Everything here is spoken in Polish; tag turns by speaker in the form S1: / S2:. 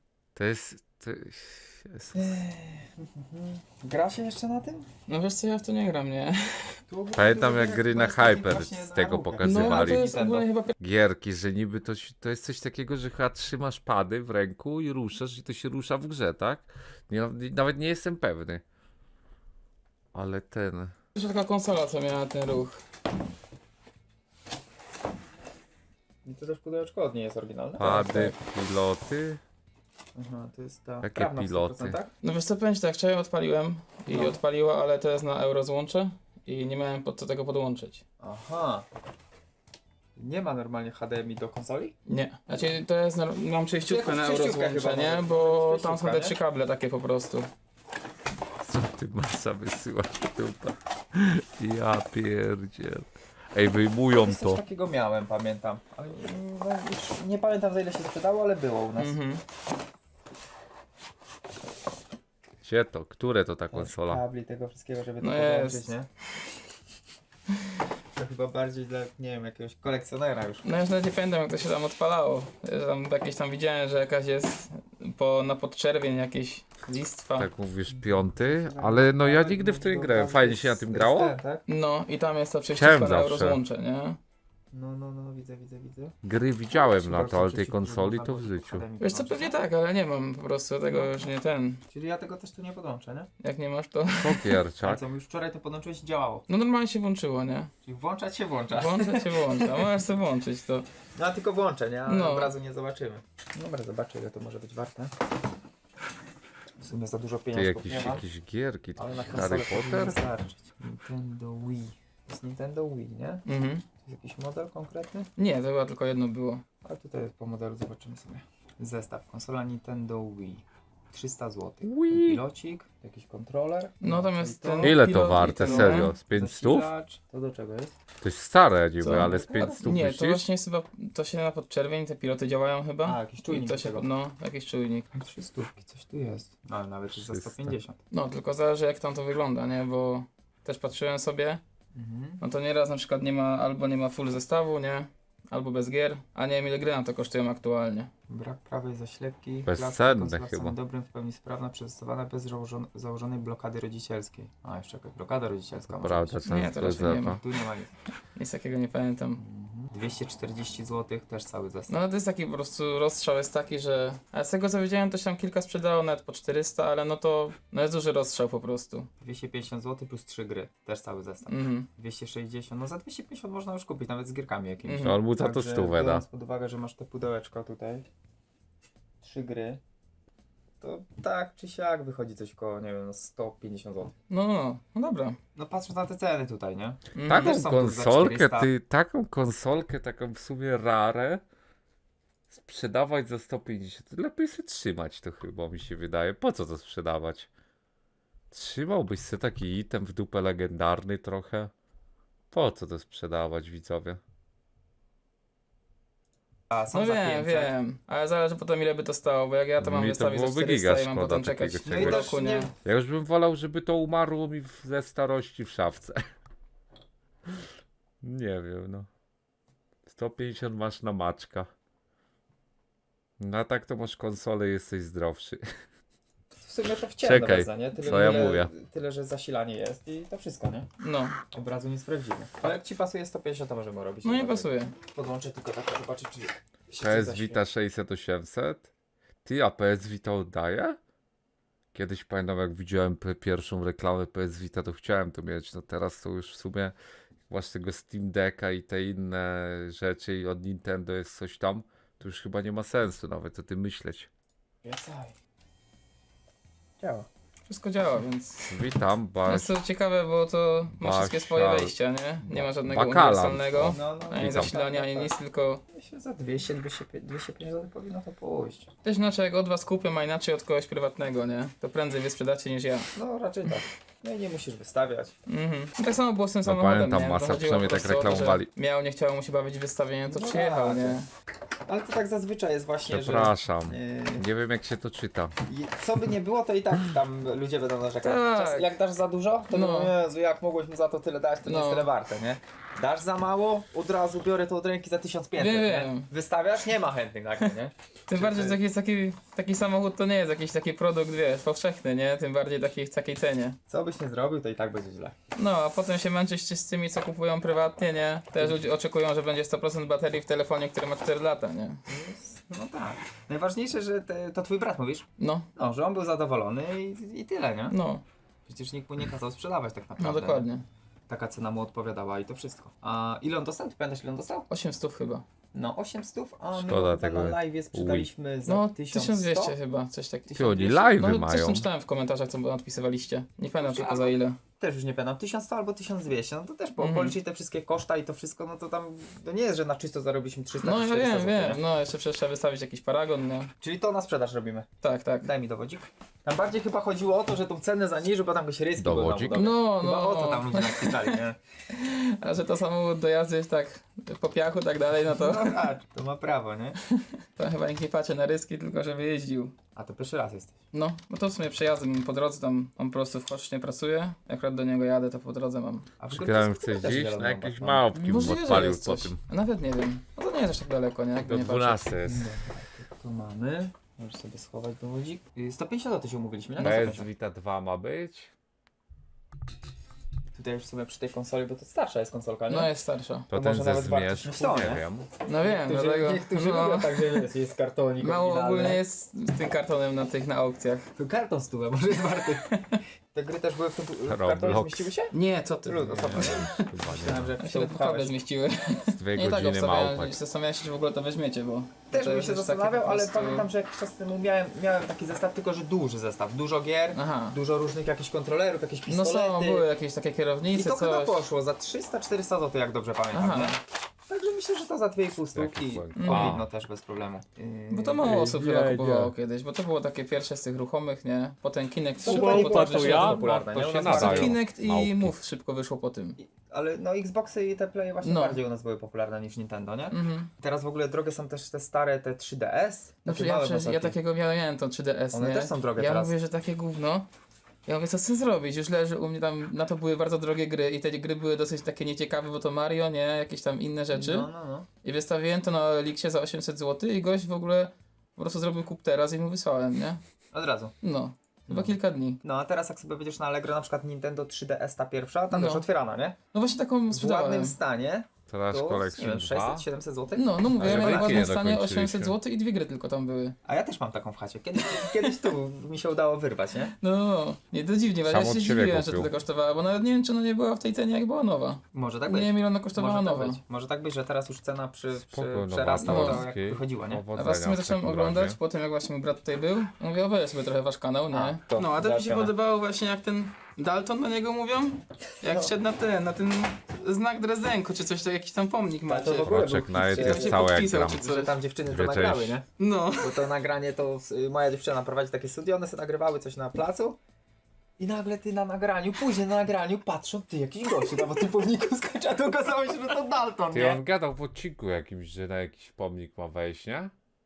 S1: To jest... To jest...
S2: Gra się jeszcze na tym?
S3: No wiesz co, ja w to nie gram, nie?
S1: Pamiętam, jak gry na Hyper z tego pokazywali.
S3: No ale to jest ogólnie chyba
S1: Gierki, że niby to, to jest coś takiego, że chyba trzymasz pady w ręku i ruszasz i to się rusza w grze, tak? Nie, nawet nie jestem pewny. Ale ten...
S3: pierwsza taka konsola, co miała ten ruch.
S2: I to też pudełeczko od niej jest oryginalne?
S1: Pady, piloty...
S2: Aha, to jest ta
S1: Jakie
S2: prawna
S1: piloty?
S2: 100%?
S3: No wiesz co, powiem tak, wczoraj odpaliłem i
S2: No.
S3: odpaliła, ale to jest na euro złącze i nie miałem pod co tego podłączyć.
S2: Aha. Nie ma normalnie HDMI do konsoli?
S3: Nie. Znaczy to jest, mam przejściówkę na euro
S2: przejściówkę
S3: złącze,
S2: chyba
S3: nie?
S2: może.
S3: Bo tam są te trzy kable takie po prostu.
S1: Co ty masa wysyłasz tutaj? Ja pierdziel. Ej, wyjmują
S2: Coś
S1: to.
S2: takiego miałem, pamiętam. Ale no, już nie pamiętam za ile się sprzedało, ale było u nas.
S3: Mhm.
S1: Gdzie to? Które to ta konsola?
S2: Kabli tego wszystkiego, żeby to
S3: No
S2: podłączyć,
S3: jest.
S2: nie? To chyba bardziej dla, nie wiem, jakiegoś kolekcjonera już.
S3: No już nawet nie pamiętam jak to się tam odpalało. Że Tam jakieś tam widziałem, że jakaś jest po, na podczerwień jakieś listwa.
S1: Tak mówisz piąty, ale no ja nigdy w to nie grałem. Fajnie się na tym grało?
S2: Tak?
S3: No i tam jest ta
S1: Chciałem
S3: przejściówka na
S1: zawsze.
S3: eurozłącze, nie?
S2: No, no, no, widzę, widzę, widzę.
S1: Gry widziałem na to, ale tej konsoli to w życiu.
S3: Wiesz co, pewnie tak, ale nie mam po prostu tego już nie ten.
S2: Czyli ja tego też tu nie podłączę, nie?
S3: Jak nie masz to...
S1: Pierczak?
S2: co, już wczoraj to podłączyłeś i działało.
S3: No normalnie się włączyło, nie?
S2: Czyli włączać się włącza.
S3: Włączać się włącza, możesz sobie włączyć to.
S2: No tylko włączę, nie? Ale
S3: No.
S2: od razu nie zobaczymy. Dobra, zobaczę ile to może być warte. W sumie za dużo pieniążków
S1: jakieś,
S2: nie
S1: jakieś gierki,
S2: Ale na
S1: Harry Potter?
S2: Nintendo Wii. To jest Nintendo Wii, nie?
S3: Mhm.
S2: To jest jakiś model konkretny?
S3: Nie, to chyba tylko jedno było.
S2: Ale tutaj po modelu zobaczymy sobie. Zestaw. Konsola Nintendo Wii. 300 zł.
S1: Wii.
S2: Pilocik, jakiś kontroler.
S3: No jest
S2: to,
S3: ten-
S1: Ile to warte,
S3: ten,
S1: serio? Z 500?
S2: zasilacz. To do czego jest?
S1: To jest stare niby,
S3: Co?
S1: ale z 500
S3: Nie, to
S1: myślisz?
S3: właśnie jest chyba, to się na podczerwień, te piloty działają chyba.
S2: A, jakiś czujnik
S3: I to się,
S2: tego.
S3: no, jakiś czujnik.
S2: 300, coś tu jest. No, ale nawet jest za
S1: 300.
S2: 150.
S3: No, tylko zależy jak tam to wygląda, nie? Bo też patrzyłem sobie,
S2: Mhm.
S3: no to nieraz na przykład nie ma, albo nie ma full zestawu, nie? Albo bez gier, a nie wiem ile gry na to kosztują aktualnie.
S2: Brak prawej zaślepki. W
S1: chyba.
S2: dobrym, w pełni sprawna, przetestowana bez założon- założonej blokady rodzicielskiej. A, jeszcze jakaś blokada rodzicielska może
S1: Prawda,
S2: być.
S3: Nie, to raczej nie ma.
S2: Tu nie ma nic.
S3: Nic takiego nie pamiętam.
S2: Mhm. 240 zł, też cały zestaw.
S3: No to jest taki po prostu rozstrzał jest taki, że. A z tego co wiedziałem, to się tam kilka sprzedało nawet po 400, ale no to no jest duży rozstrzał po prostu.
S2: 250 zł plus 3 gry, też cały zestaw.
S3: Mhm.
S2: 260, no za 250 można już kupić, nawet z gierkami jakimiś.
S3: Mhm.
S1: No, mu za to stówę da.
S2: biorąc pod uwagę, że masz te pudełeczko tutaj, trzy gry, to tak czy siak wychodzi coś koło, nie wiem, 150 zł.
S3: No, no, no dobra.
S2: No patrząc na te ceny tutaj, nie?
S3: Mhm.
S1: Taką konsolkę,
S2: 400.
S1: ty, taką konsolkę, taką w sumie rarę, sprzedawać za 150. Lepiej sobie trzymać to chyba mi się wydaje. Po co to sprzedawać? Trzymałbyś sobie taki item w dupę legendarny trochę. Po co to sprzedawać widzowie?
S2: A są
S3: No
S2: za
S3: wiem,
S2: 500.
S3: wiem, ale zależy potem ile by to stało, bo jak ja to mam
S1: Mi to
S3: wystawić za
S1: byłoby
S3: 400
S1: giga
S3: i mam
S1: szkoda
S3: potem czekać.
S2: No i
S3: roku, nie?
S2: nie-
S1: Ja już bym wolał, żeby to umarło mi ze starości w szafce. Nie wiem, no. 150 masz na maczka. No a tak to masz konsolę i jesteś zdrowszy.
S2: Sumie to w ciemno
S1: Czekaj,
S2: nie? Tyle,
S1: co ja
S2: tyle-
S1: mówię.
S2: Tyle, że zasilanie jest i to wszystko, nie?
S3: No,
S2: Obrazu nie sprawdzimy. Ale jak ci pasuje 150, to możemy robić.
S3: no nie pasuje.
S2: Podłączę tylko tak, zobaczyć czy się
S1: PS. Vita 600-800? Ty, a PS Vita oddaje? Kiedyś pamiętam, jak widziałem pierwszą reklamę PS Vita, to chciałem to mieć. No teraz to już w sumie masz tego Steam Decka i te inne rzeczy i od Nintendo jest coś tam. To już chyba nie ma sensu nawet o tym myśleć.
S2: Wiecaj. Działa.
S3: Wszystko działa, więc...
S1: Witam, Basz.
S3: Jest to ciekawe, bo to ma wszystkie swoje wejścia, nie? Nie ma żadnego
S1: Bakalan.
S3: uniwersalnego,
S2: No, no.
S3: ani
S1: Witam.
S3: zasilania, ani nic, tylko...
S2: Myślę, za 200, 205, 205 zł powinno to pójść.
S3: Też inaczej jak od was kupię, a inaczej od kogoś prywatnego, nie? To prędzej wy sprzedacie niż ja.
S2: No raczej tak. No i nie musisz wystawiać.
S3: Mhm. I tak samo było z tym
S1: No
S3: samochodem,
S1: pamiętam,
S3: nie? Chodziło
S1: przynajmniej tak
S3: o to,
S1: reklamowali.
S3: Miał, nie chciało mu się bawić wystawienie, to
S2: No
S3: przyjechał,
S2: tak.
S3: nie?
S2: Ale to tak zazwyczaj jest właśnie,
S1: Przepraszam.
S2: że... Yy,
S1: Nie wiem jak się to czyta.
S2: co by nie było, to i tak tam ludzie będą narzekać.
S3: Tak.
S2: Czas, jak dasz za dużo, to
S3: No.
S2: Jezu, jak mogłeś mu za to tyle dać, to nie
S3: No.
S2: jest tyle warte, nie? Dasz za mało, od razu biorę to od ręki za 1500,
S3: Wiem,
S2: nie?
S3: wiem.
S2: Wystawiasz, nie ma chętnych nagle, nie?
S3: Tym bardziej, że taki, taki, taki samochód to nie jest jakiś taki produkt, wiesz, powszechny, nie? Tym bardziej taki, w takiej cenie.
S2: Co byś nie zrobił, to i tak będzie źle.
S3: No, a potem się męczyć z tymi, co kupują prywatnie, nie? Też ludzie oczekują, że będzie 100% baterii w telefonie, który ma 4 lata, nie?
S2: No tak. Najważniejsze, że te, to twój brat mówisz?
S3: No,
S2: No, że on był zadowolony i, i tyle, nie?
S3: no,
S2: Przecież nikt mu nie kazał sprzedawać tak naprawdę.
S3: no dokładnie.
S2: Taka cena mu odpowiadała i to wszystko. A ile on dostał? Ty pamiętasz ile on dostał?
S3: 800 chyba.
S2: No 800, a my
S1: Szkoda
S2: chyba
S1: tego.
S2: na live sprzedaliśmy za
S3: No,
S2: 1100.
S3: 1200 chyba, coś takiego.
S1: Oni
S2: 1200?
S1: live
S3: No, coś
S1: mają.
S3: tam czytałem w komentarzach, co odpisywaliście. Nie pamiętam tylko za ile.
S2: Też już nie pamiętam, 1100 albo 1200, no to też po,
S3: Mhm.
S2: policzyć te wszystkie koszta i to wszystko, no to tam, to nie jest, że na czysto zarobiliśmy 300
S3: No,
S2: czy
S3: ja
S2: 400
S3: wiem, wiem. No, jeszcze przecież trzeba wystawić jakiś paragon, nie?
S2: Czyli to na sprzedaż robimy.
S3: Tak, tak.
S2: Daj mi dowodzik. Tam bardziej chyba chodziło o to, że tą cenę zaniżył, bo tam jakieś ryski były
S1: Dowodzik?
S2: budowie.
S3: No,
S2: Chyba
S3: no.
S2: o to tam ludzie napisali, nie?
S3: A że to samochód do jazdy jest tak po piachu tak dalej, no to,
S2: No tak, to ma prawo, nie?
S3: to chyba nikt nie patrzy na ryski, tylko żeby jeździł.
S2: A to pierwszy raz jesteś.
S3: No, no to w sumie przejazdem po drodze tam on po prostu w Chocznie pracuje. Jak akurat do niego jadę, to po drodze mam.
S2: A w jest
S1: coś dziś, na jakieś
S2: no.
S1: małpki bym
S3: Możliwe,
S1: odpalił
S3: jest
S1: po
S3: coś.
S1: tym.
S3: Nawet nie wiem. No to nie jest aż tak daleko, nie? Jakby
S1: Do
S3: nie patrzeć.
S1: 12 jest.
S2: Tu mamy. Możesz sobie schować dowodzik. Y, 150 zł się umówiliśmy, nie? Na
S1: PS
S2: 150.
S1: Vita 2 ma być.
S2: Tutaj już sobie przy tej konsoli, bo to starsza jest konsolka, nie?
S3: No jest starsza.
S1: To
S2: To
S1: ten
S2: może
S1: ze
S2: nawet warto
S1: zmierzchu,
S2: to,
S1: nie
S2: nie?
S1: wiem.
S3: No wiem,
S2: Niektórzy,
S3: dlatego
S2: niektórzy
S3: no,
S2: lubią tak, że jest, jest kartonik
S3: mało
S2: oryginalny.
S3: ogólnie jest z tym kartonem na tych na aukcjach.
S2: To karton stówę, może jest warty. Te gry też były w tym w kartonie, zmieściły się?
S3: Nie, co ty?
S1: Wiem, chyba
S2: Myślałem, że
S3: Ja
S2: jak
S3: się kable zmieściły.
S1: nie. Z dwie
S3: Nie tak
S1: godziny
S3: obstawiałem,
S1: małpek.
S3: zastanawiałem się, czy w ogóle to weźmiecie, bo...
S2: Też
S3: to
S2: bym się zastanawiał,
S3: po
S2: ale
S3: prostu-
S2: pamiętam, że jakiś czas temu miałem, miałem taki zestaw, tylko że duży zestaw. Dużo gier,
S3: Aha.
S2: dużo różnych jakichś kontrolerów, jakieś
S3: No
S2: pistolety.
S3: są, były jakieś takie
S2: I
S3: kierownice,
S2: to chyba
S3: coś.
S2: poszło za 300-400 zł, jak dobrze pamiętam.
S3: Aha.
S2: Nie? Także myślę, że to za 2,5 stówki
S1: błęd.
S2: powinno też bez problemu. Yy,
S3: Bo to mało osób
S1: Nie,
S3: chyba kupowało kiedyś, bo to było takie pierwsze z tych ruchomych, nie? Potem Kinect
S2: To
S3: szybko
S2: chyba nie
S3: po
S2: było
S3: tym
S2: aż tak
S3: wyszło.
S2: popularne,
S1: to się nadają.
S3: Kinect i
S1: Małpki.
S3: Move szybko wyszło po tym.
S2: Ale no Xboxy i te play właśnie
S3: No.
S2: bardziej u nas były popularne niż Nintendo, nie?
S3: Mhm.
S2: Teraz w ogóle drogie są też te stare, te 3DS.
S3: Znaczy ja, ja takiego miałem, miałem tą 3DS,
S2: One
S3: nie?
S2: też są drogie
S3: Ja
S2: teraz.
S3: mówię, że takie gówno. Ja mówię, co chcę zrobić? Już leży u mnie tam, na to były bardzo drogie gry i te gry były dosyć takie nieciekawe, bo to Mario, nie? Jakieś tam inne rzeczy.
S2: No, no, no.
S3: I wystawiłem to na Elixie za 800 zł i gość w ogóle po prostu zrobił kup teraz i mu wysłałem, nie?
S2: Od razu.
S3: No. Chyba
S2: No.
S3: kilka dni.
S2: No a teraz jak sobie będziesz na Allegro na przykład Nintendo 3DS ta pierwsza, tam
S3: No.
S2: już otwierana, nie?
S3: No właśnie taką
S2: W
S3: sprzedałem.
S2: ładnym stanie,
S1: Trash
S2: to nie
S1: Collection
S2: wiem,
S1: 2.
S2: 600-700 zł.
S3: No, no mówię,
S1: Ale
S3: ja miałem w
S1: bajki
S3: ładnym
S1: nie
S3: stanie
S1: dokończyliście.
S3: 800 zł i dwie gry tylko tam były.
S2: A ja też mam taką w chacie. Kiedyś, kiedyś tu mi się udało wyrwać, nie?
S3: No, no, no. Nie, to dziwnie, bo ja się
S1: siebie
S3: zdziwiłem, że tyle kosztowała, bo nawet nie wiem, czy ona nie była w tej cenie, jak była nowa.
S2: Może tak
S3: nie
S2: być.
S3: wiem, ile ona kosztowała
S2: Może tak
S3: nowa.
S2: być. Może tak być, że teraz już cena przy, przy,
S1: no,
S2: przerasta to jak wychodziła, nie?
S3: A was w sumie
S1: w
S3: zacząłem oglądać, po tym jak właśnie mój brat tutaj był. Mówię, obejrzę sobie trochę wasz kanał, nie?
S2: A, to
S3: no, a to mi się podobało właśnie jak ten Dalton na niego mówią? Jak
S2: No.
S3: szedł na ten, na ten znak Dresdenko, czy coś, to jakiś tam pomnik
S2: to
S3: macie.
S2: w ogóle
S1: Roczek
S2: był hit,
S1: jest
S3: się
S1: cały
S3: podpisał,
S1: ekran.
S3: czy
S2: Że
S3: coś.
S2: tam dziewczyny to nagrały, nie?
S3: No.
S2: Bo to nagranie to y, moja dziewczyna prowadzi takie studio, one sobie nagrywały coś na placu. I nagle ty na nagraniu, później na nagraniu patrzą, ty jakiś gościu tam o tym pomniku skacze, a to okazało się, że to Dalton,
S1: Ty
S2: nie?
S1: on gadał w odcinku jakimś, że na jakiś pomnik ma wejść, nie?